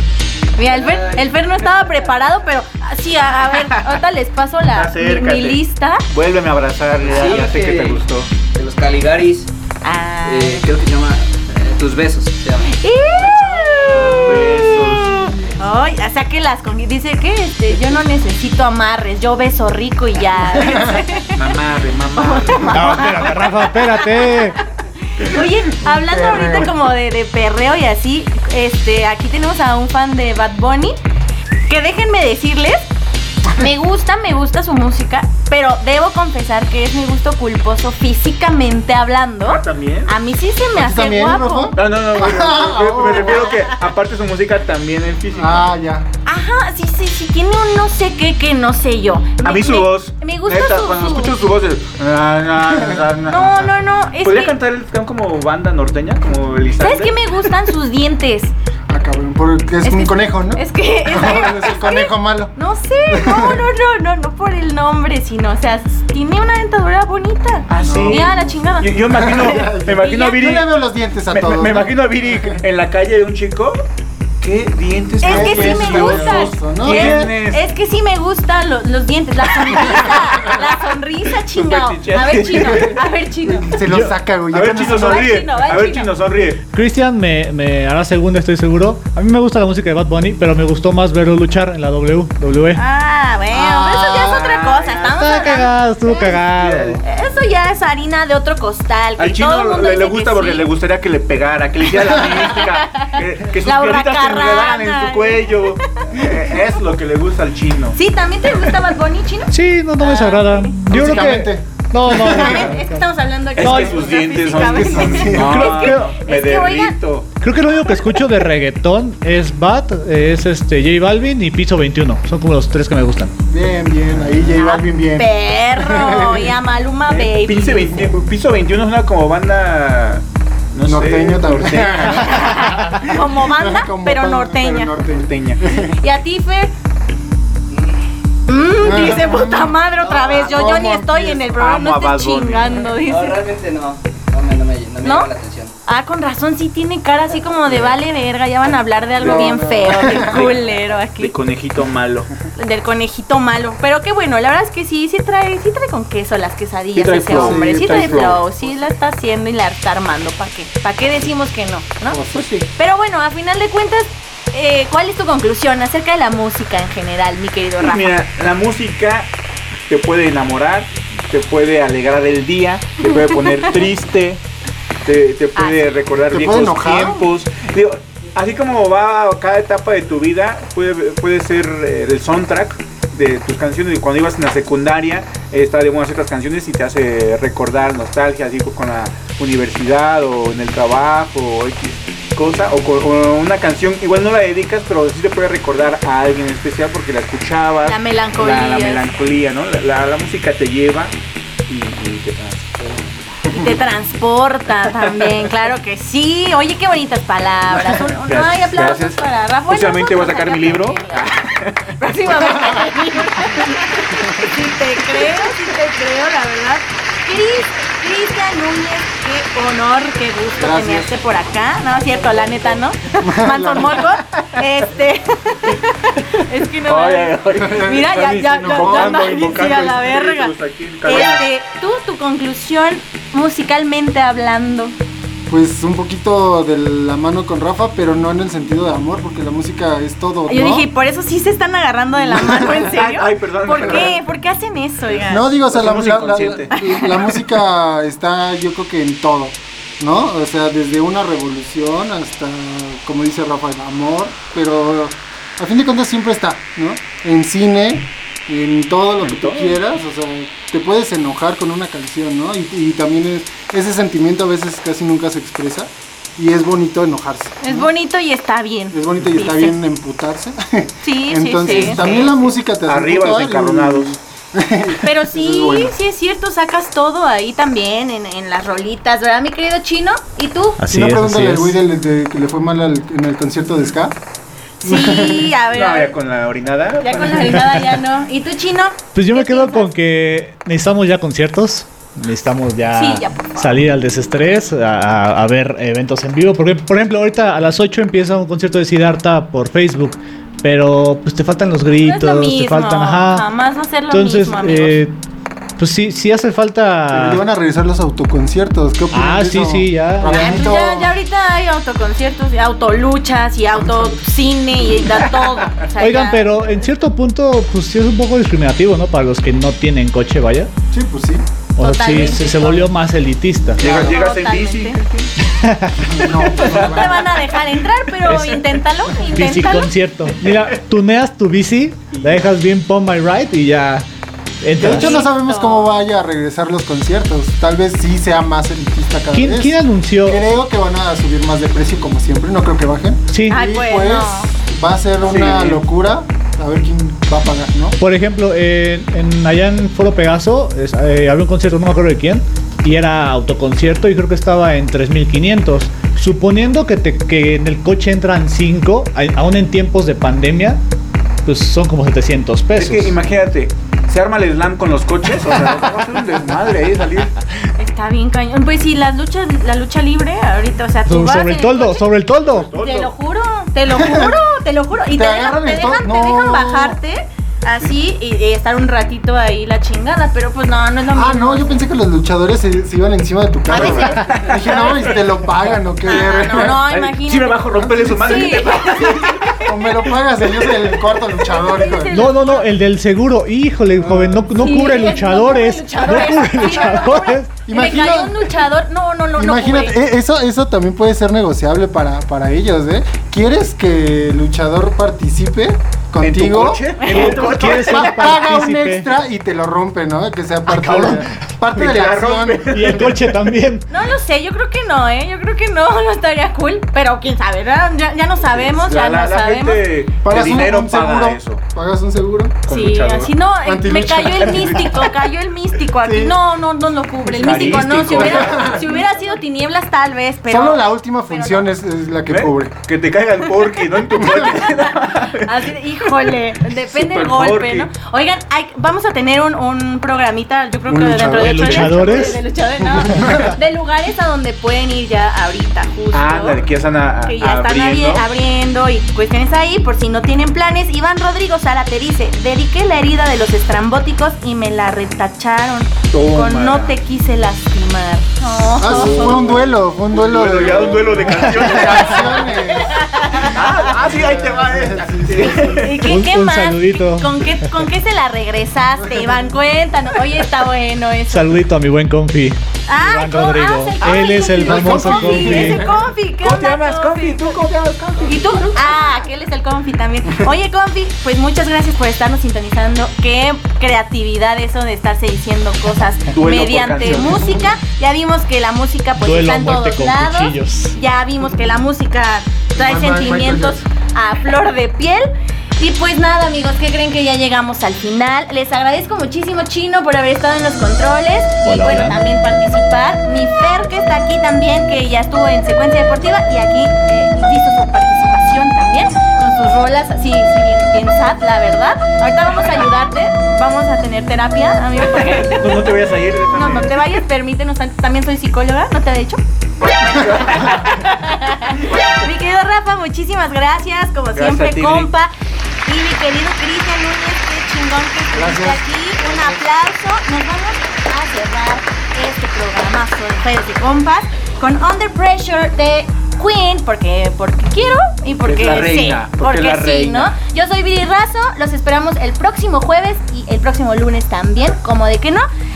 Mira, el Fer, el Fer no estaba preparado, pero ah, sí, a, a ver, ahorita les paso la, mi, Acércate. mi lista. Vuélveme a abrazar, ya, Sí, ya sé que que- te gustó. De los Caligaris, Ah. eh, creo que se llama eh, Tus Besos. Se llama. Besos. Ay, sáquelas con. Dice que este, yo no necesito amarres, yo beso rico y ya. Mamarre, mamarre. No, espérate, Rafa, espérate. Oye, hablando ahorita como de, de perreo y así, este, aquí tenemos a un fan de Bad Bunny. Que déjenme decirles, me gusta, me gusta su música, pero debo confesar que es mi gusto culposo físicamente hablando. ¿También? A mí sí se me ¿A ti hace también, guapo. Rafa? No, no, no, bueno, yo- me Ah, Oh. refiero que aparte su música también en físico. Ah, ya. Ajá, sí, sí, sí, tiene un no sé qué que no sé yo. a Me- mí su me- voz. Me gusta neta, su, Cuando su- escucho su voz es- No, no, no, es ¿Podría que- cantar el can como banda norteña? Como Elizabeth. ¿Sabes qué me gustan sus dientes? Ah, cabrón, porque es, Es un que- conejo, ¿no? Es que, es que- Es el conejo malo. no sé, no, no, no, no, no por el nombre, sino, o sea, tiene una dentadura bonita. Ah, sí. Ya, la chingada. Yo, yo imagino, me imagino a Yo Viri. le veo los dientes a Me, todos. me- me ¿no? imagino a Viri en la calle de un chico. ¿Qué dientes Es tan que sí Eso me está gustan. hermoso, ¿no? Es, Tienes. es que sí me gustan lo- los dientes, la sonrisa, la sonrisa, chingao. A ver, chino. A ver, chino. Se lo saca, güey. A ya ver, con chino, eso- va el sonríe. chino, va el A ver, chino. chino, sonríe. Cristian me, me hará segunda, estoy seguro. A mí me gusta la música de Bad Bunny, pero me gustó más verlo luchar en la W, W. E. Ah, bueno, pero eso ya es otra cosa. Estamos Está hablando. cagado, estuvo Eh. cagado. Eso ya es harina de otro costal. que Al todo el chino mundo le, le dice que gusta porque sí. le gustaría que le pegara, que le hiciera la mística, que, que sus La piernitas se enredaran en hurracarrana. su cuello. Eh, es lo que le gusta al chino. Sí, también te gusta Bad Bunny, chino. Sí, no, no me desagrada. Yo creo que. Básicamente. No, no, no. Exactamente, Es que estamos hablando de Es cosas que sus dientes son físicamente. que son- No, que- me es que, oigan, derrito. Creo que lo único que escucho de reggaetón es Bad, es este J Balvin y Piso 21. Son como los tres que me gustan. Bien, bien. Ahí J Balvin, bien. Ah, Perro. Y a Maluma Eh, Baby. Piso 21, piso 21 es una como banda. No Norteño sé, también. norteña, Como banda, Como pero banda, norteña. pero norteña. norteña. Y a ti, Fer. Mm, dice puta madre otra vez. Yo, yo ni ¿cómo estoy en el programa, no Amo a estés Bad Bunny. chingando, No, dice. realmente no. No me, no me, no me ¿No? llama la atención. Ah, con razón, sí tiene cara así como de vale verga. Ya van a hablar de algo bien feo, de culero De aquí. conejito malo. Del conejito malo. Pero qué bueno, la verdad es que sí, sí trae, sí trae con queso las quesadillas Sí trae ese flow. hombre. Sí, Sí, trae trae flow, sí la está haciendo y la está armando. ¿Para qué? ¿Para qué decimos que no? ¿No? Pero bueno, a final de cuentas, eh, ¿cuál es tu conclusión acerca de la música en general, mi querido Rafa? Pues Mira, la música te puede enamorar, te puede alegrar el día, te puede poner triste, te, te Ah, puede recordar Te puede viejos enojar. tiempos. Digo, así como va cada etapa de tu vida, puede, puede ser eh, el soundtrack de tus canciones. Cuando ibas en la secundaria, eh, estaba de buenas ciertas canciones y te hace recordar nostalgia, así con la universidad o en el trabajo o X cosa o, con- o una canción igual no la dedicas pero sí te puede recordar a alguien en especial porque la escuchabas La melancolía. la, la melancolía, ¿no? La, la- la música te lleva y, y te transporta. Te transporta también, claro que sí. Oye, qué bonitas palabras. Un- un- no hay Gracias, aplausos gracias. para Rafa. Bueno, Próximamente voy a nosotros sacar acá mi libro. también. Próximamente. si te creo, si te creo, la verdad. Cris, Cristian Núñez, qué honor, qué gusto Gracias. tenerte por acá. No, es cierto, la neta, ¿no? Manson Morgo. Este. es que no. Oye, oye. Mira, ya, ya, ya, ya, Invocando, anda bien, sí, invocando a la verga. espíritus aquí en cabina. Este, tú, tu conclusión musicalmente hablando. Pues un poquito de la mano con Rafa, pero no en el sentido de amor, porque la música es todo. Yo ¿no? dije, ¿y por eso sí se están agarrando de la mano, en serio? Ay, perdón, ¿Por perdón. qué? ¿Por qué hacen eso, oigan? No, digo, o sea, la, Somos la- la- inconscientes. la música está, yo creo que en todo, ¿no? O sea, desde una revolución hasta, como dice Rafa, el amor, pero a fin de cuentas siempre está, ¿no? En cine, en todo lo que tú quieras, o sea, te puedes enojar con una canción, ¿no? Y, y también es- ese sentimiento a veces casi nunca se expresa y es bonito enojarse. Es bonito y está bien. Es bonito y está Dice. bien emputarse. Sí, sí, Entonces, sí, también sí, la sí. música te hace Arriba los emputar y- encarronados. Pero Eso sí, es bueno. sí es cierto, sacas todo ahí también en, en las rolitas, ¿verdad, mi querido chino? ¿Y tú? Si Así no, es, así pregúntale al es. güey del- de- que le fue mal al- en el concierto de Ska. Sí, a ver. No, a ver. ya con la orinada. Ya con la delgada ya no. ¿Y tú, chino? Pues yo me ¿Qué quedo piensas? con que necesitamos ya conciertos. Necesitamos ya, Sí, ya, por favor. salir al desestrés, a, a- a ver eventos en vivo. Porque, por ejemplo, ahorita a las 8 empieza un concierto de Siddhartha por Facebook. Pero pues te faltan los No gritos, es lo te mismo, faltan. Ajá. Jamás va a ser lo Entonces, mismo, amigos. eh, pues sí, sí hace falta. Le van a regresar los autoconciertos. ¿Qué opinas Ah, de sí, eso? sí, ya. Ah, pues Ramonito. ya, ya ahorita hay autoconciertos, y autoluchas y autocine y da todo. O sea, Oigan, ya- pero en cierto punto, pues sí es un poco discriminativo, ¿no? Para los que no tienen coche, vaya. Sí, pues sí. O sea, sí, Totalmente. se, se volvió más elitista. Llegas, llegas en Totalmente. bici. No, No te van a dejar entrar, pero inténtalo, Bici inténtalo. concierto. Mira, tuneas tu bici, la dejas bien pon my ride y ya de entras. hecho, no Listo. sabemos cómo vaya a regresar los conciertos. Tal vez sí sea más elitista cada ¿Quién, vez. quién anunció? Creo que van a subir más de precio, como siempre. No creo que bajen. Sí. Ay, y pues, pues, no. va a ser una Sí. locura. A ver quién va a pagar, ¿no? Por ejemplo, en, en- allá en Foro Pegaso es- eh, había un concierto, no me acuerdo de quién, y era autoconcierto y creo que estaba en 3.500. Suponiendo que, te- que en el coche entran 5, aún en tiempos de pandemia, pues son como 700 Es pesos. que imagínate, se arma el slam con los coches. O sea, vamos a hacer un desmadre ahí, salir. Está bien cañón. Pues sí, las luchas, la lucha libre, ahorita, o sea, tú So- vas sobre en el toldo, coche- sobre el toldo. Te lo juro, te lo juro, te lo juro. Y te, Te dejan, agarran te el to- dejan, te no. dejan bajarte. así y, y estar un ratito ahí la chingada, pero pues no, no es lo mismo. Ah, no, yo pensé que los luchadores se, se iban encima de tu carro. veces. güey. Dije, no, y te lo pagan o qué. Ah, no, no, Ay, imagínate. Si me bajo, rompele su madre. Sí. ¿qué te pasa? O me lo pagas, y yo soy el cuarto luchador. hijo de- No, no, no, el del seguro. Híjole, joven, no, no Sí, cubre no luchadores. No luchadores. Sí, cubre no, luchadores. Y Me Imagina- cayó un luchador. No, no, no, no. Imagínate, güey. eh, eso, eso también puede ser negociable para, para ellos, ¿eh? ¿Quieres que el luchador participe ¿En tu contigo? coche? ¿En tu coche? ¿Quieres ser Pa- Paga un partícipe? extra y te lo rompe, ¿no? Que sea parte, Ah, cabrón. de, parte Y de te la la acción. rompe. Y el coche también. No lo sé, yo creo que no, ¿eh? Yo creo que no, no estaría cool. Pero quién sabe, ¿verdad? Ya, ya no sabemos, ya La, la- no la sabemos. gente de Pagas un, dinero un seguro. paga eso. Pagas un seguro. con Sí, luchador. así no, eh, me Antilucha. cayó el místico, cayó el místico aquí. Sí. No, no, no lo cubre. El místico no, si Carístico. hubiera, si hubiera sido tinieblas tal vez, pero. Solo la última pero función es, es la que ¿Ve? cubre. Que te caiga el porky, no en tu coche. Así, de- híjole, depende Super del golpe, Porky. ¿no? Oigan, hay- vamos a tener un, un programita, yo creo que Un dentro de luchador. ocho ¿De días- luchadores? De luchadores, no. De lugares a donde pueden ir ya ahorita, justo. Ándale, que ya están a- a- que ya están abri- abriendo. abriendo y cuestiones ahí, por si no tienen planes. Iván Rodrigo Sara te dice, dediqué la herida de los estrambóticos y me la retacharon. Tómala. Con no te quise lastimar. Oh. Ah, sí, fue un duelo, fue un duelo. Bueno, de- ya un duelo de canciones. de acciones. ah, ah, sí, ahí te va esta. Sí, sí, sí. ¿Y qué, Un- qué un más? saludito. ¿Con qué, ¿Con qué se la regresaste, Iván? Cuéntanos. Oye, está bueno eso. Saludito a mi buen confi. ah, Iván ¿cómo? Rodrigo. Ah, el Él es el confi, famoso confi. confi. Ese confi, ¿qué ¿Cómo te onda, llamas, Confi? ¿Tú cómo te llamas, Confi? Y tú, ah, que él es el confi también. Oye, confi, pues muchas gracias por estarnos sintonizando. Qué creatividad eso de estarse diciendo cosas Duelo por mediante canción. música. Ya vimos que la música pues Duelo está a en muerte todos con lados. cuchillos. Ya vimos que la música trae Mamá de sentimientos a flor de piel. Y pues nada, amigos, ¿qué creen que ya llegamos al final? Les agradezco muchísimo, Chino, por haber estado en los controles y Hola, bueno, hola. también participar. Mi Fer, que está aquí también, que ya estuvo en secuencia deportiva y aquí eh, hizo su participación también con sus rolas. Sí, sí, bien, bien sad, la verdad. Ahorita vamos a ayudarte, vamos a tener terapia, amigo, porque No, no te vayas a ir. no, no te vayas, permítenos. tanto. También soy psicóloga, ¿no te ha dicho? mi querido Rafa, muchísimas gracias, como Gracias a ti, siempre, Viri. compa. Y mi querido Cristian Núñez, qué chingón que estuviste Gracias. aquí. Un aplauso. Nos vamos a cerrar este programazo de Jueves de Compas con Under Pressure de Queen, porque, porque quiero y porque Es la sí, reina, porque porque, es la sí, reina. ¿no? Yo soy Viri Razo, los esperamos el próximo jueves y el próximo lunes también, como de que no.